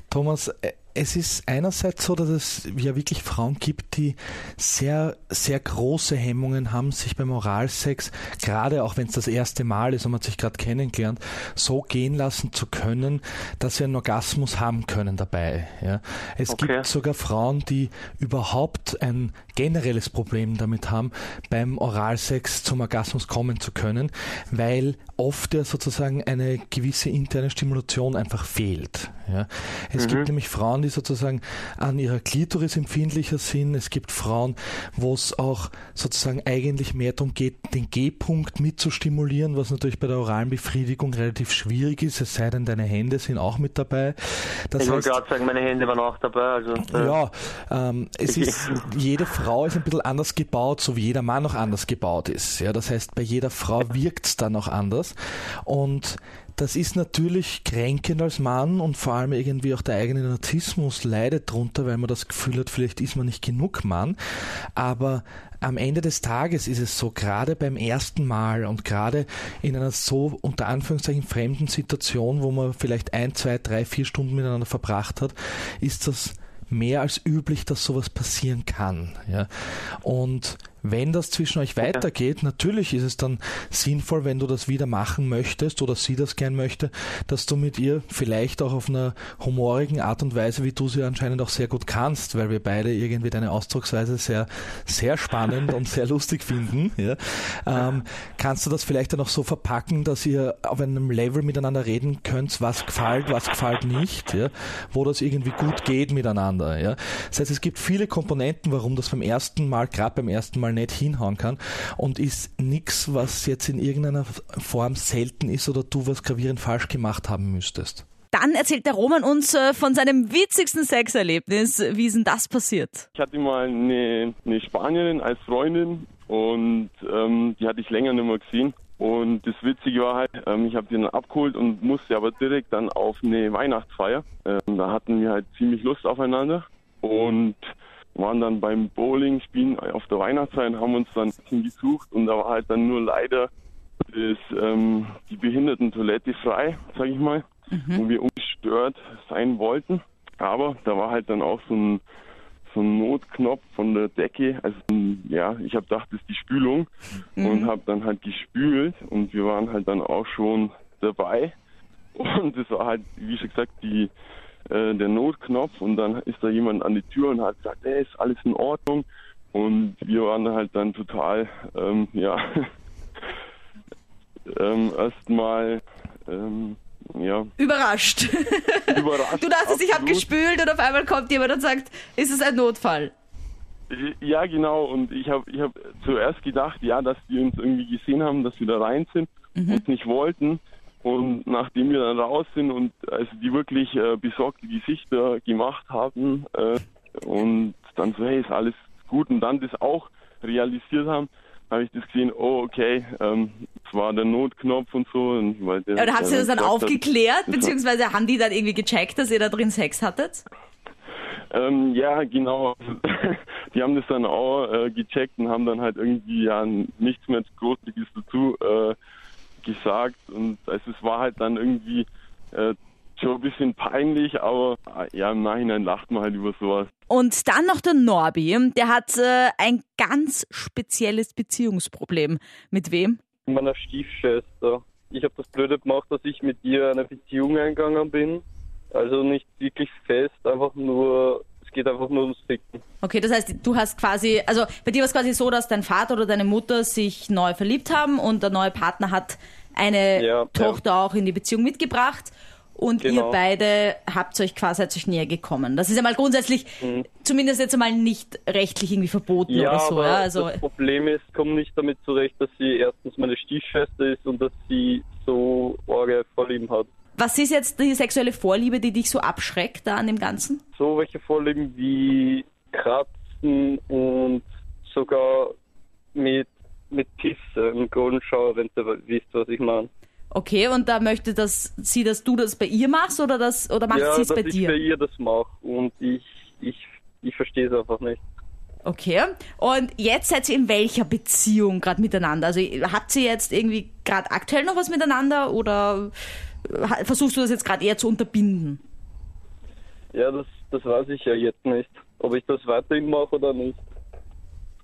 Thomas, äh, es ist einerseits so, dass es ja wirklich Frauen gibt, die sehr, sehr große Hemmungen haben, sich beim Oralsex, gerade auch wenn es das erste Mal ist und man sich gerade kennengelernt, so gehen lassen zu können, dass sie einen Orgasmus haben können dabei. Ja. Es Okay. gibt sogar Frauen, die überhaupt ein generelles Problem damit haben, beim Oralsex zum Orgasmus kommen zu können, weil oft ja sozusagen eine gewisse interne Stimulation einfach fehlt. Ja. Es gibt nämlich Frauen, die sozusagen an ihrer Klitoris empfindlicher sind. Es gibt Frauen, wo es auch sozusagen eigentlich mehr darum geht, den G-Punkt mitzustimulieren, was natürlich bei der oralen Befriedigung relativ schwierig ist, es sei denn, deine Hände sind auch mit dabei. Das Ich wollte gerade sagen, meine Hände waren auch dabei. Also, äh, ja, ähm, es ist, jede Frau ist ein bisschen anders gebaut, so wie jeder Mann auch anders gebaut ist. Ja, das heißt, bei jeder Frau wirkt es dann auch anders. Und das ist natürlich kränkend als Mann und vor allem irgendwie auch der eigene Narzissmus leidet drunter, weil man das Gefühl hat, vielleicht ist man nicht genug Mann. Aber am Ende des Tages ist es so, gerade beim ersten Mal und gerade in einer so unter Anführungszeichen fremden Situation, wo man vielleicht ein, zwei, drei, vier Stunden miteinander verbracht hat, ist das mehr als üblich, dass sowas passieren kann. Ja. Und wenn das zwischen euch weitergeht, natürlich ist es dann sinnvoll, wenn du das wieder machen möchtest oder sie das gern möchte, dass du mit ihr vielleicht auch auf einer humorigen Art und Weise, wie du sie anscheinend auch sehr gut kannst, weil wir beide irgendwie deine Ausdrucksweise sehr, sehr spannend und sehr lustig finden, ja, ähm, kannst du das vielleicht dann auch so verpacken, dass ihr auf einem Level miteinander reden könnt, was gefällt, was gefällt nicht, ja, wo das irgendwie gut geht miteinander. Ja. Das heißt, es gibt viele Komponenten, warum das beim ersten Mal, gerade beim ersten Mal nicht hinhauen kann und ist nichts, was jetzt in irgendeiner Form selten ist oder du was gravierend falsch gemacht haben müsstest. Dann erzählt der Roman uns äh, von seinem witzigsten Sexerlebnis. Wie ist denn das passiert? Ich hatte mal eine, eine Spanierin als Freundin und ähm, die hatte ich länger nicht mehr gesehen. Und das Witzige war halt, ähm, ich habe die dann abgeholt und musste aber direkt dann auf eine Weihnachtsfeier. Ähm, da hatten wir halt ziemlich Lust aufeinander und waren dann beim Bowling spielen auf der Weihnachtsfeier und haben uns dann ein bisschen gesucht und da war halt dann nur leider das, ähm, die Behindertentoilette frei, sag ich mal, wo wir ungestört sein wollten. Aber da war halt dann auch so ein so einen Notknopf von der Decke. Also ja, ich habe gedacht, das ist die Spülung und habe dann halt gespült und wir waren halt dann auch schon dabei. Und das war halt, wie schon gesagt, die, äh, der Notknopf und dann ist da jemand an die Tür und hat gesagt, hey, ist alles in Ordnung. Und wir waren halt dann total, ähm, ja, ähm, erstmal, ähm, ja, Überrascht. überrascht. Du dachtest, ich habe gespült und auf einmal kommt jemand und sagt, ist es ein Notfall? Ja, genau. Und ich habe ich hab zuerst gedacht, ja, dass die uns irgendwie gesehen haben, dass wir da rein sind und nicht wollten. Und nachdem wir dann raus sind und also die wirklich äh, besorgte Gesichter gemacht haben äh, und dann so, hey, ist alles gut und dann das auch realisiert haben, habe ich das gesehen, oh, okay, ähm, es war der Notknopf und so. Und weil der, Oder habt ihr das dann hat- aufgeklärt, war- beziehungsweise haben die dann irgendwie gecheckt, dass ihr da drin Sex hattet? Ähm, ja, genau. Die haben das dann auch äh, gecheckt und haben dann halt irgendwie ja nichts mehr Großartiges dazu äh, gesagt. Und also es war halt dann irgendwie äh, schon ein bisschen peinlich, aber äh, ja, im Nachhinein lacht man halt über sowas. Und dann noch der Norbi, der hat äh, ein ganz spezielles Beziehungsproblem. Mit wem? meiner Stiefschwester. Ich habe das Blöde gemacht, dass ich mit ihr eine Beziehung eingegangen bin. Also nicht wirklich fest, einfach nur, es geht einfach nur ums Ficken. Okay, das heißt, du hast quasi, also bei dir war es quasi so, dass dein Vater oder deine Mutter sich neu verliebt haben und der neue Partner hat eine Ja, Tochter auch in die Beziehung mitgebracht und ihr Genau. beide habt euch quasi seid euch näher gekommen. Das ist einmal grundsätzlich, zumindest jetzt einmal nicht rechtlich irgendwie verboten Ja, oder so. aber Ja, also, das Problem ist, ich komme nicht damit zurecht, dass sie erstens meine Stiefschwester ist und dass sie so Orge Vorlieben hat. Was ist jetzt die sexuelle Vorliebe, die dich so abschreckt da an dem Ganzen? So welche Vorlieben wie Kratzen und sogar mit, mit Golden Shower, wenn du wisst, was ich meine. Okay, und da möchte das sie, dass du das bei ihr machst oder das oder macht ja, sie es dass bei ich dir? bei ihr das mache und ich, ich, ich verstehe es einfach nicht. Okay. Und jetzt seid ihr in welcher Beziehung gerade miteinander? Also habt ihr jetzt irgendwie gerade aktuell noch was miteinander oder versuchst du das jetzt gerade eher zu unterbinden? Ja, das, das weiß ich ja jetzt nicht. Ob ich das weiterhin mache oder nicht.